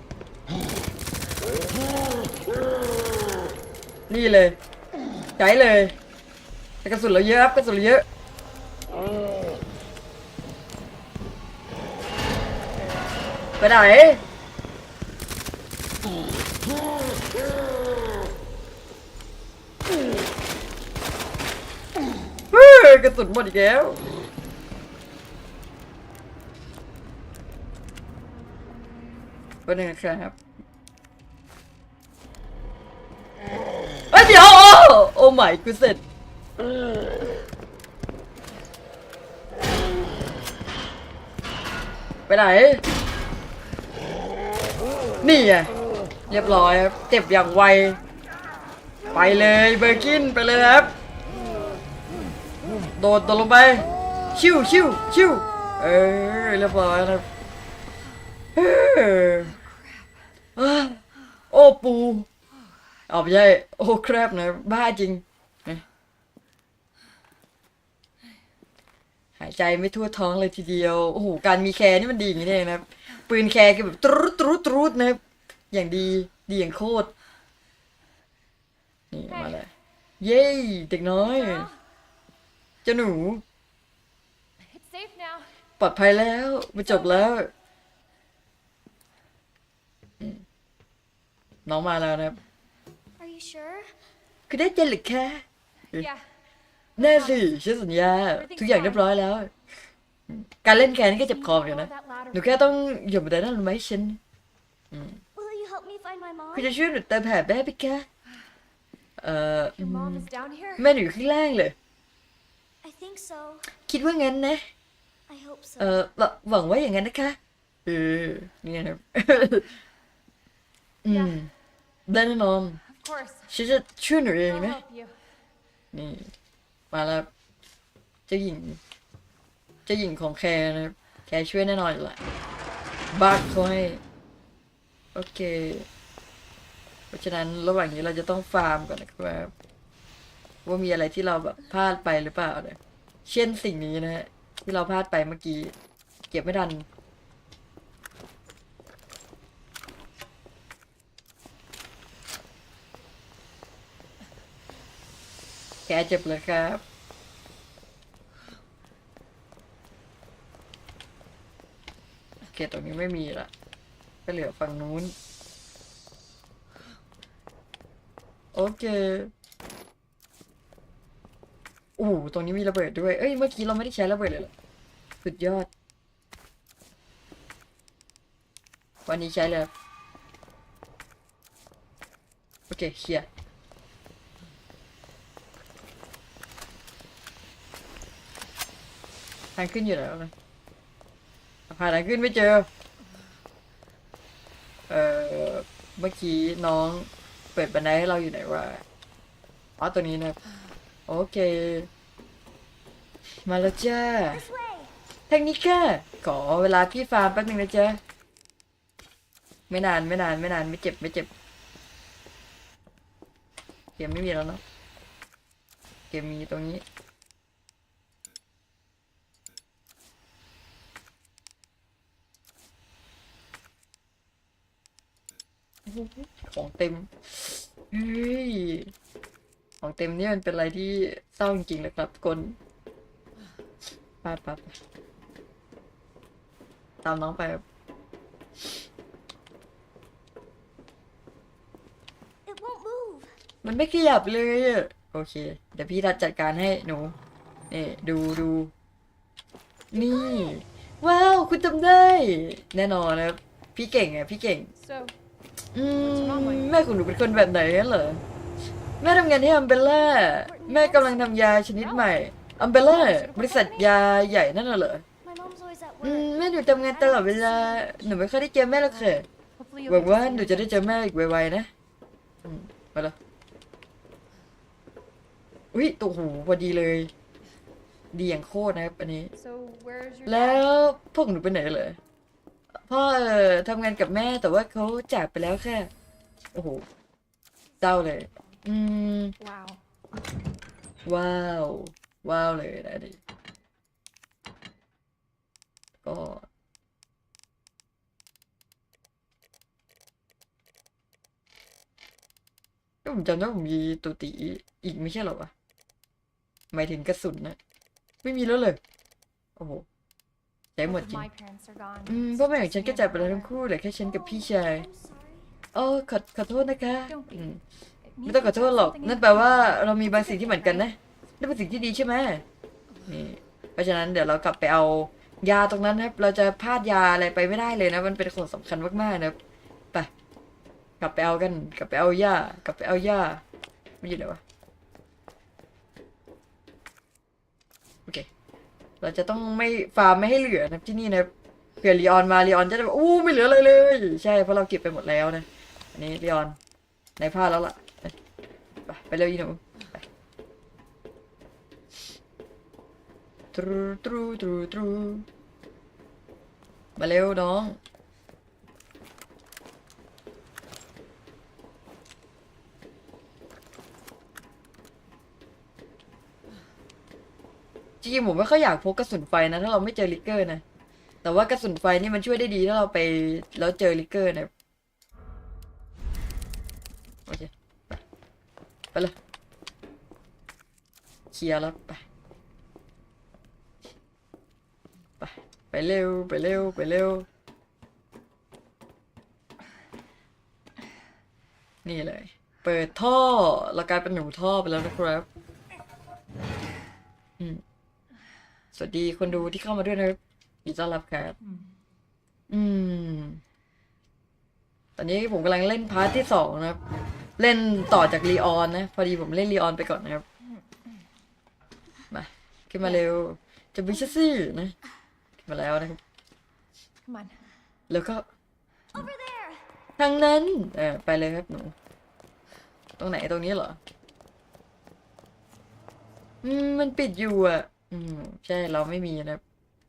นี่เลยใช้เลยแต่กระสุนเราเยอะครับกระสุนเราเยอะไปไหนฮ้ยกระสุนหมดอีกแล้วเป็นยังไงครับ เอ้ยเดี๋ยวโอ้ โอ้ไม่กูเสร็จไปไหน นี่ไงเรียบร้อยครับเจ็บอย่างไว ไปเลยเบอร์กินไปเลยครับ โดดตกลงไป ชิวชิวชิวเออเรียบร้อยครับโอ้ปู เอาไม่ใช่โอ้ครับนะบ้าจริง หายใจไม่ทั่วท้องเลยทีเดียว โอ้โห การมีแคร์นี่มันดีอย่างนี้เองนะปืนแคร์คือแบบตรุดตรุดตรุดนะอย่างดี ดีอย่างโคตร นี่มาเลย เย้เด็กน้อยเจ้าหนู ปลอดภัยแล้วมาจบแล้วน้องมาแล้วนะครับ คือได้เจนหรือแค่ Yeah. แน่สิฉันสัญญา ทุกอย่างเรียบร้อยแล้ว การเล่นแกนี่ก็เจ็บคอเหมือนกันนะ Follow that ladder. หนูแค่ต้องหยุดบันไดนั่นรู้ไหมฉัน Will you help me find my mom? คุณจะช่วยหนูเติมแผลแม่ไปแค่เอ่อ Your mom is down here. แม่หนูอยู่ข้างล่างเลย I think so. คิดว่างั้นนะ I hope so. เอ่อหวังหวังว่าอย่างนั้นนะคะ เออเนี่ยนะอืมได้แน่นอน Of course. ฉันจะช่วยหนูเอง I'll นะ help you. นี่ มาแล้วเจ้าหญิงเจ้าหญิงของแคร์นะครับแคร์ช่วยแน่นอนอยู่แหละบักเขาให้โอเค เพราะฉะนั้นระหว่างนี้เราจะต้องฟาร์มก่อนนะครับว่ามีอะไรที่เราแบบพลาดไปหรือเปล่าเนี่ยเช่นสิ่งนี้นะฮะที่เราพลาดไปเมื่อกี้ เก็บไม่ทัน เจ็บเลยครับ โอเค ตรงนี้ไม่มีละก็เหลือฝั่งนู้น โอเคอู้ตรงนี้มีระเบิดด้วย เอ้ย เมื่อกี้เราไม่ได้ใช้ระเบิดเลยเหรอสุดยอด วันนี้ใช้เลยครับโอเคเคลียร์างขึ้นอยู่แล้วนะหาทางขึ้นไม่เจอ เอ่อเมื่อกี้น้องเปิดบันไดให้เราอยู่ไหนวะอ๋อตัวนี้นะ โอเค มาแล้วจ้า This way. ทางนี้ค่ะขอเวลาพี่ฟาร์มแป๊บนึงนะจ๊ะไม่นานไม่นานไม่นานไม่เจ็บไม่เจ็บเกมไม่มีแล้วเนาะเกมมีตรงนี้ ของเต็มเฮ้ยของเต็มนี่มันเป็นอะไรที่เศร้าจริงๆเลยครับทุกคนไปไปไปตามน้องไปครับ It won't move. มันไม่ขยับเลยอะโอเค เดี๋ยวพี่ทัดจัดการให้หนูนี่ดูดูนี่ ว้าว คุณจำได้ แน่นอนนะครับพี่เก่งไงพี่เก่ง So, อืมแม่ของหนูเป็นคนแบบไหนกันเหรอ แม่ทำงานที่อัมเบล่า แม่กำลังทำยาชนิดใหม่ อัมเบล่า บริษัทยาใหญ่นั่นน่ะเหรอ My mom's always at อืมแม่หนูทำงานตลอดเวลา หนูไม่ค่อยได้เจอแม่หรอกค่ะ Hopefully หวั you'll ง get ว่า to see หนู her จะได้ again เจอแม่อีกไวๆนะอืมมาแล้วอุ้ยตัวหูพอดีเลย ดีอย่างโคตรนะครับอันนี้ So where's your แล้ dad? วพวกหนูไปไหนเลย พ่อเออทำงานกับแม่แต่ว่าเขาจากไปแล้วค่ะ โอ้โหเศร้าเลย อืม Wow. ว้าว ว้าวเลยนะดิก็ก็ผมจำได้ว่าผมมีตุติอีกไม่ใช่เหรอวะหมายถึงกระสุนนะ ไม่มีแล้วเลย โอ้โห ใช้หม Both ด of จริง my parents are gone. อืมพ่อแม่ของฉันก็จากไปแล้วทั้งคู่เหลือแค่ฉันกับพี่ชาย I'm sorry. โอ้ขอขอโทษนะคะ Don't be. อืม It ไม่ means ต้องขอ we've โทษ got หรอก something นั่น in แปลว่า common. เรามีบางสิ่งที่เหมือนกันนะนั่นเป็นสิ่งที่ดีใช่ไหมนี่เพราะฉะนั้นเดี๋ยวเรากลับไปเอายาตรงนั้นนะครับเราจะพลาดยาอะไรไปไม่ได้เลยนะ มันเป็นของสำคัญมากๆนะครับไปกลับไปเอากัน กลับไปเอายากลับไปเอายาไม่อยู่ไหนวะโอเค เราจะต้องไม่ฟาร์มไม่ให้เหลือนะที่นี่นะเผื่อลีออนมาลีออนจะแบบอู้ไม่เหลืออะไรเลย ใช่เพราะเราเก็บไปหมดแล้วนะอันนี้ลีออนในผ้าแล้วล่ะไปไปเร็วอีหนูไปตรูตรูตรูตรูมาเร็วน้อง ริงๆผมไม่ค่อยอยากพกกระสุนไฟนะถ้าเราไม่เจอลิกเกอร์นะ แต่ว่ากระสุนไฟนี่มันช่วยได้ดีถ้าเราไปแล้วเจอลิกเกอร์นะโอเคไปเลยเคลียร์แล้วไปไปไปเร็วไปเร็วไปเร็วนี่เลย เปิดท่อเรากลายเป็นหนูท่อไปแล้วนะครับ อืม สวัสดีคนดูที่เข้ามาด้วยนะครับยินดีต้อนรับครับ อืม ตอนนี้ผมกำลังเล่นพาร์ทที่สองนะครับ เล่นต่อจากรีออนนะ พอดีผมเล่นรีออนไปก่อนนะครับ มา ขึ้นมาเร็ว จะบิชซี่นะขึ้นมาแล้วนะครับ Come on. แล้วก็ Over there. ทางนั้น เออไปเลยครับหนู ตรงไหนตรงนี้เหรอ อืม มันปิดอยู่อะ อืม ใช่เราไม่มีนะครับ